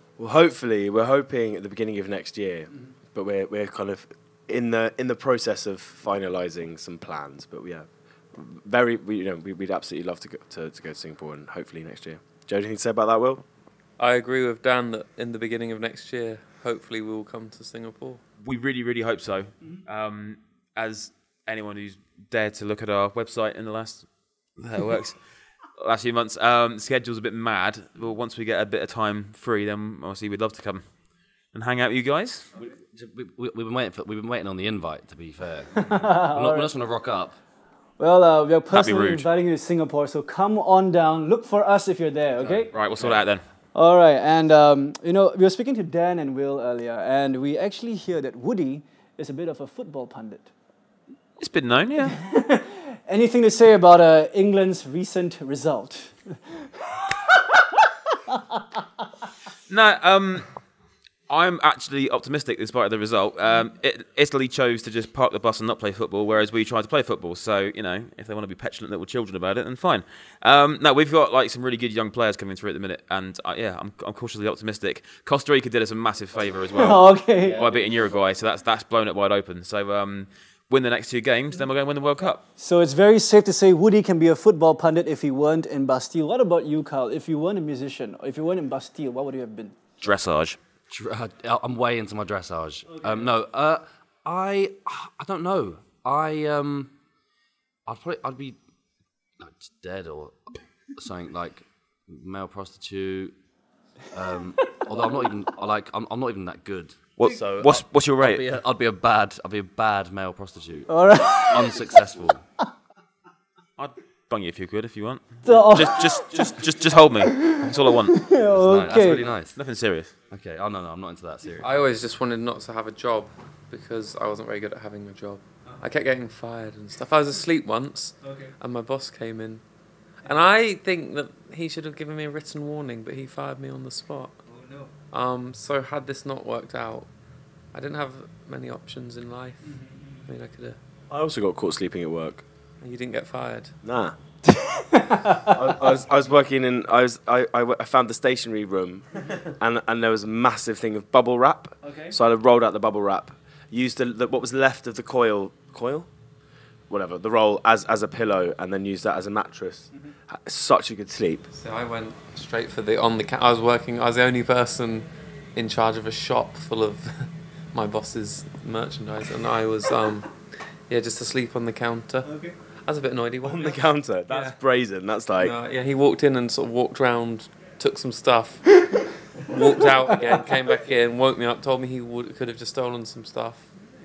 Well, hopefully, we're hoping at the beginning of next year, mm-hmm. but we're we're kind of in the in the process of finalising some plans. But yeah, very we, you know we, we'd absolutely love to go to, to go to Singapore and hopefully next year. Do you have anything to say about that, Will? I agree with Dan that in the beginning of next year, hopefully we will come to Singapore. We really, really hope so. Um, as anyone who's dared to look at our website in the last how it works last few months, um, the schedule's a bit mad. But once we get a bit of time free, then obviously we'd love to come and hang out with you guys. We, we, we've been waiting for we've been waiting on the invite. To be fair, we're, not, we're just gonna rock up. Well, uh, we are personally inviting you to Singapore, so come on down. Look for us if you're there, okay? Right, we'll sort it out then. All right, and um, you know, we were speaking to Dan and Will earlier, and we actually hear that Woody is a bit of a football pundit. It's been known, yeah. Anything to say about uh, England's recent result? No, um, I'm actually optimistic despite the result. Um, it, Italy chose to just park the bus and not play football, whereas we tried to play football. So you know, if they want to be petulant little children about it, then fine. Um, no, we've got like some really good young players coming through at the minute, and uh, yeah, I'm, I'm cautiously optimistic. Costa Rica did us a massive favour as well Oh, okay. by beating Uruguay, so that's that's blown it wide open. So um, win the next two games, then we're going to win the World Cup. So it's very safe to say Woody can be a football pundit if he weren't in Bastille. What about you, Carl? If you weren't a musician, or if you weren't in Bastille, what would you have been? Dressage. Dr- uh, I'm way into my dressage. Um, no, uh, I I don't know. I um, I'd probably I'd be like, dead or something like male prostitute. Um, although I'm not even I like I'm, I'm not even that good. What, So what's what's your I'd be, rate? a, I'd be a bad I'd be a bad male prostitute. All right. Unsuccessful. I'd bung you if you could, if you want. So- Just just just just just hold me. That's all I want. Nice. That's really nice. Nothing serious. Okay. Oh no no I'm not into that serious. I always just wanted not to have a job because I wasn't very good at having a job. I kept getting fired and stuff. I was asleep once, and my boss came in, and I think that he should have given me a written warning, but he fired me on the spot. Oh no. Um. So had this not worked out, I didn't have many options in life. I mean, I could have. I also got caught sleeping at work. You didn't get fired. Nah. I, I was I was working in I was I, I, w- I found the stationery room, and and there was a massive thing of bubble wrap. Okay. So I rolled out the bubble wrap, used the, the what was left of the coil coil, whatever the roll as as a pillow, and then used that as a mattress. Ha- Such a good sleep. So I went straight for the on the. Ca- I was working. I was the only person in charge of a shop full of my boss's merchandise, and I was um, yeah, just asleep on the counter. Okay. I was a bit annoyed. He On woke the counter. That's Yeah. brazen. That's like No, yeah, he walked in and sort of walked round, took some stuff, walked out again, came back in, woke me up, told me he would, could have just stolen some stuff.